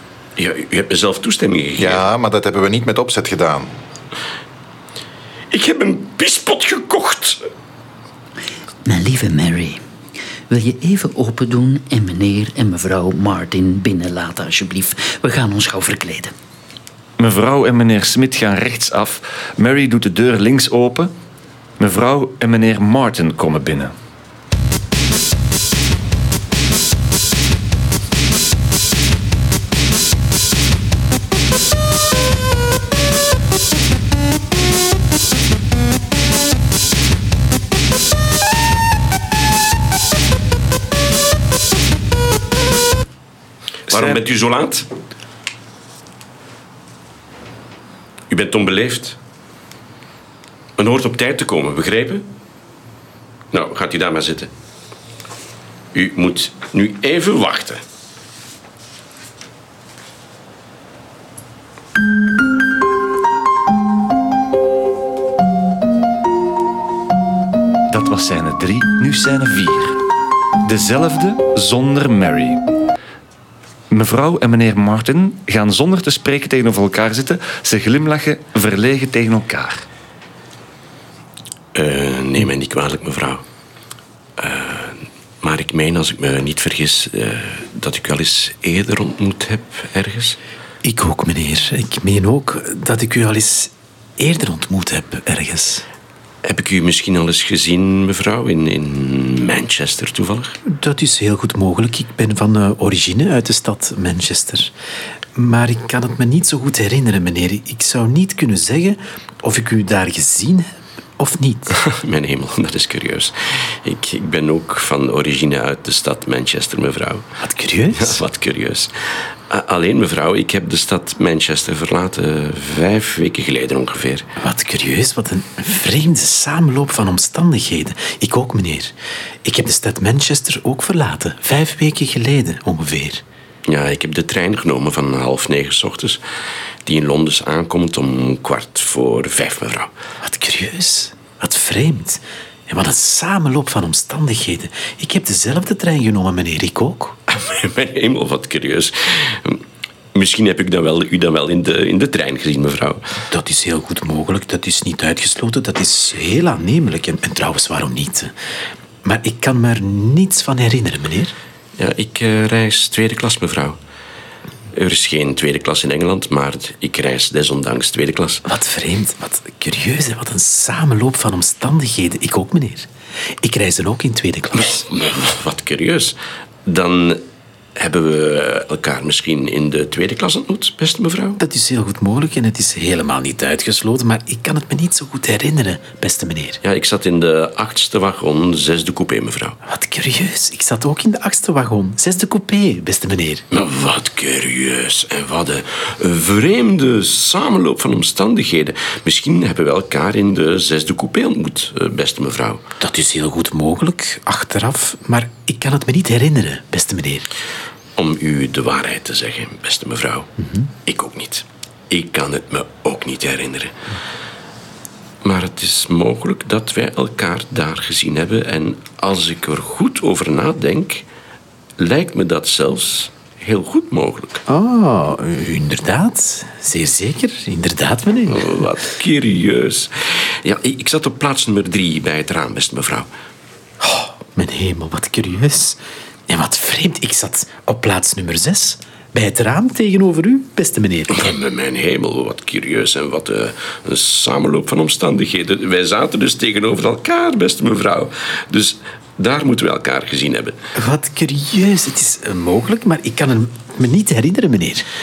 Ja, u hebt me zelf toestemming gegeven. Ja, maar dat hebben we niet met opzet gedaan. Ik heb een pispot gekocht. Mijn lieve Mary, wil je even open doen en meneer en mevrouw Martin binnenlaten, alsjeblieft? We gaan ons gauw verkleden. Mevrouw en meneer Smit gaan rechtsaf. Mary doet de deur links open. Mevrouw en meneer Martin komen binnen. Waarom bent u zo laat? U bent onbeleefd. Men hoort op tijd te komen, begrepen? Nou, gaat u daar maar zitten. U moet nu even wachten. Dat was scène 3, nu scène 4. Dezelfde zonder Mary. Mevrouw en meneer Martin gaan zonder te spreken tegenover elkaar zitten. Ze glimlachen verlegen tegen elkaar. Eh, neem mij niet kwalijk, mevrouw. Eh, Maar ik meen, als ik me niet vergis, eh, dat ik wel eens eerder ontmoet heb ergens. Ik ook, meneer. Ik meen ook dat ik u al eens eerder ontmoet heb ergens. Heb ik u misschien al eens gezien, mevrouw, in, in Manchester toevallig? Dat is heel goed mogelijk. Ik ben van eh, origine uit de stad Manchester. Maar ik kan het me niet zo goed herinneren, meneer. Ik zou niet kunnen zeggen of ik u daar gezien heb of niet. Mijn hemel, dat is curieus. Ik, ik ben ook van origine uit de stad Manchester, mevrouw. Wat curieus. Ja, wat curieus. A- Alleen, mevrouw, ik heb de stad Manchester verlaten vijf weken geleden ongeveer. Wat curieus, wat een vreemde samenloop van omstandigheden. Ik ook, meneer. Ik heb de stad Manchester ook verlaten, vijf weken geleden ongeveer. Ja, ik heb de trein genomen van half negen ochtends, die in Londen aankomt om kwart voor vijf, mevrouw. Wat curieus, wat vreemd. En wat een samenloop van omstandigheden. Ik heb dezelfde trein genomen, meneer, ik ook. Mijn hemel, wat curieus. Misschien heb ik dan wel, u dan wel in de, in de trein gezien, mevrouw. Dat is heel goed mogelijk, dat is niet uitgesloten, dat is heel aannemelijk. En, en trouwens, waarom niet? Maar ik kan me er niets van herinneren, meneer. Ja, ik eh, reis tweede klas, mevrouw. Er is geen tweede klas in Engeland, maar ik reis desondanks tweede klas. Wat vreemd, wat curieus en wat een samenloop van omstandigheden. Ik ook, meneer. Ik reis dan ook in tweede klas. Wat curieus. Dan hebben we elkaar misschien in de tweede klas ontmoet, beste mevrouw? Dat is heel goed mogelijk en het is helemaal niet uitgesloten, maar ik kan het me niet zo goed herinneren, beste meneer. Ja, ik zat in de achtste wagon, zesde coupé, mevrouw. Wat curieus, ik zat ook in de achtste wagon, zesde coupé, beste meneer. Maar wat curieus en wat een vreemde samenloop van omstandigheden. Misschien hebben we elkaar in de zesde coupé ontmoet, eh, beste mevrouw. Dat is heel goed mogelijk, achteraf, maar ik kan het me niet herinneren, beste meneer. Om u de waarheid te zeggen, beste mevrouw. Ik ook niet. Ik kan het me ook niet herinneren. Maar het is mogelijk dat wij elkaar daar gezien hebben. En als ik er goed over nadenk, lijkt me dat zelfs heel goed mogelijk. Oh, inderdaad. Zeer zeker, inderdaad, meneer. Oh, wat curieus. Ja, ik ik zat op plaats nummer drie bij het raam, beste mevrouw. Oh, mijn hemel, wat curieus. En wat vreemd, ik zat op plaats nummer zes. Bij het raam tegenover u, beste meneer. Mijn hemel, wat curieus en wat eh, een samenloop van omstandigheden. Wij zaten dus tegenover elkaar, beste mevrouw. Dus daar moeten we elkaar gezien hebben. Wat curieus. Het is eh, mogelijk, maar ik kan het me niet herinneren, meneer.